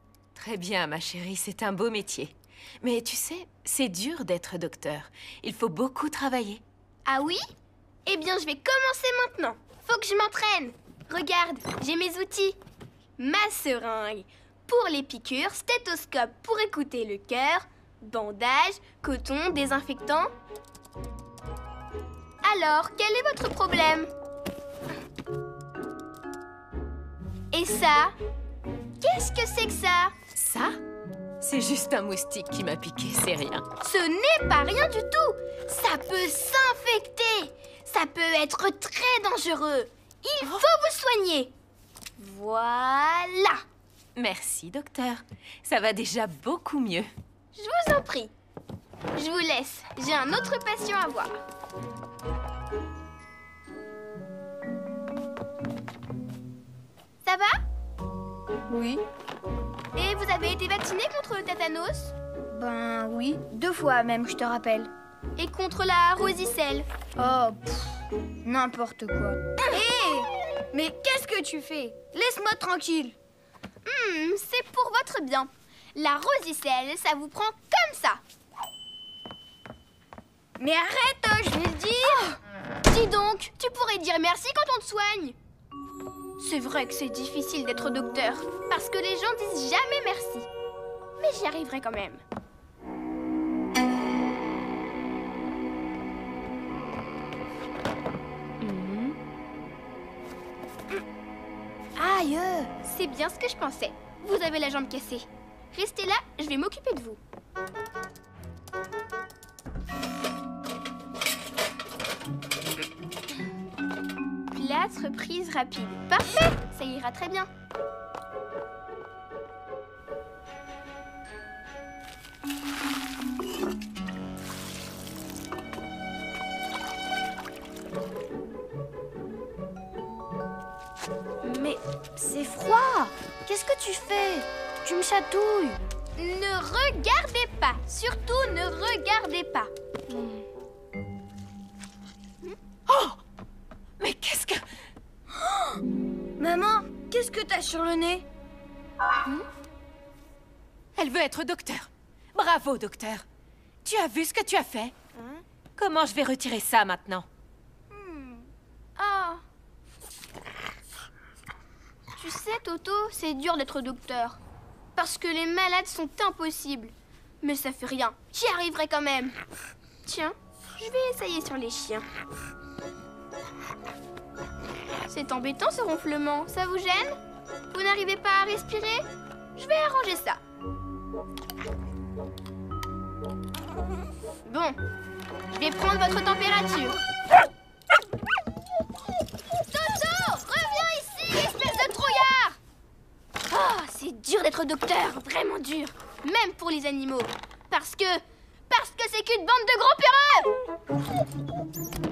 Très bien, ma chérie, c'est un beau métier. Mais tu sais, c'est dur d'être docteur. Il faut beaucoup travailler. Ah oui? Eh bien, je vais commencer maintenant. Faut que je m'entraîne. Regarde, j'ai mes outils. Ma seringue pour les piqûres, stéthoscope pour écouter le cœur, bandage, coton, désinfectant. Alors, quel est votre problème? Et ça Qu'est-ce que c'est que ça? Ça C'est juste un moustique qui m'a piqué, c'est rien. Ce n'est pas rien du tout Ça peut s'infecter Ça peut être très dangereux Il faut vous soigner Voilà Merci, docteur. Ça va déjà beaucoup mieux. Je vous en prie. Je vous laisse. J'ai un autre patient à voir. Ça va Oui. Et vous avez été vacciné contre le tétanos Ben oui, deux fois même, je te rappelle. Et contre la rosicelle Oh, n'importe quoi. Hé Mais qu'est-ce que tu fais? Laisse-moi tranquille. Hmm, c'est pour votre bien. La rosicelle, ça vous prend comme ça. Mais arrête, je vais le dire Dis donc, tu pourrais dire merci quand on te soigne. C'est vrai que c'est difficile d'être docteur, parce que les gens disent jamais merci. Mais j'y arriverai quand même. Mhm. Aïe C'est bien ce que je pensais. Vous avez la jambe cassée. Restez là, je vais m'occuper de vous. Prise rapide. Parfait Ça ira très bien. Mais c'est froid. Qu'est-ce que tu fais? Tu me chatouilles. Ne regardez pas. Surtout ne regardez pas que t'as sur le nez Elle veut être docteur. Bravo, docteur. Tu as vu ce que tu as fait? Comment je vais retirer ça maintenant? Oh Tu sais, Toto, c'est dur d'être docteur. Parce que les malades sont impossibles. Mais ça fait rien. J'y arriverai quand même. Tiens, je vais essayer sur les chiens. C'est embêtant ce ronflement. Ça vous gêne? Vous n'arrivez pas à respirer? Je vais arranger ça. Bon, je vais prendre votre température. Toto, reviens ici, espèce de trouillard Oh, c'est dur d'être docteur, vraiment dur. Même pour les animaux. Parce que... Parce que c'est qu'une bande de gros peureux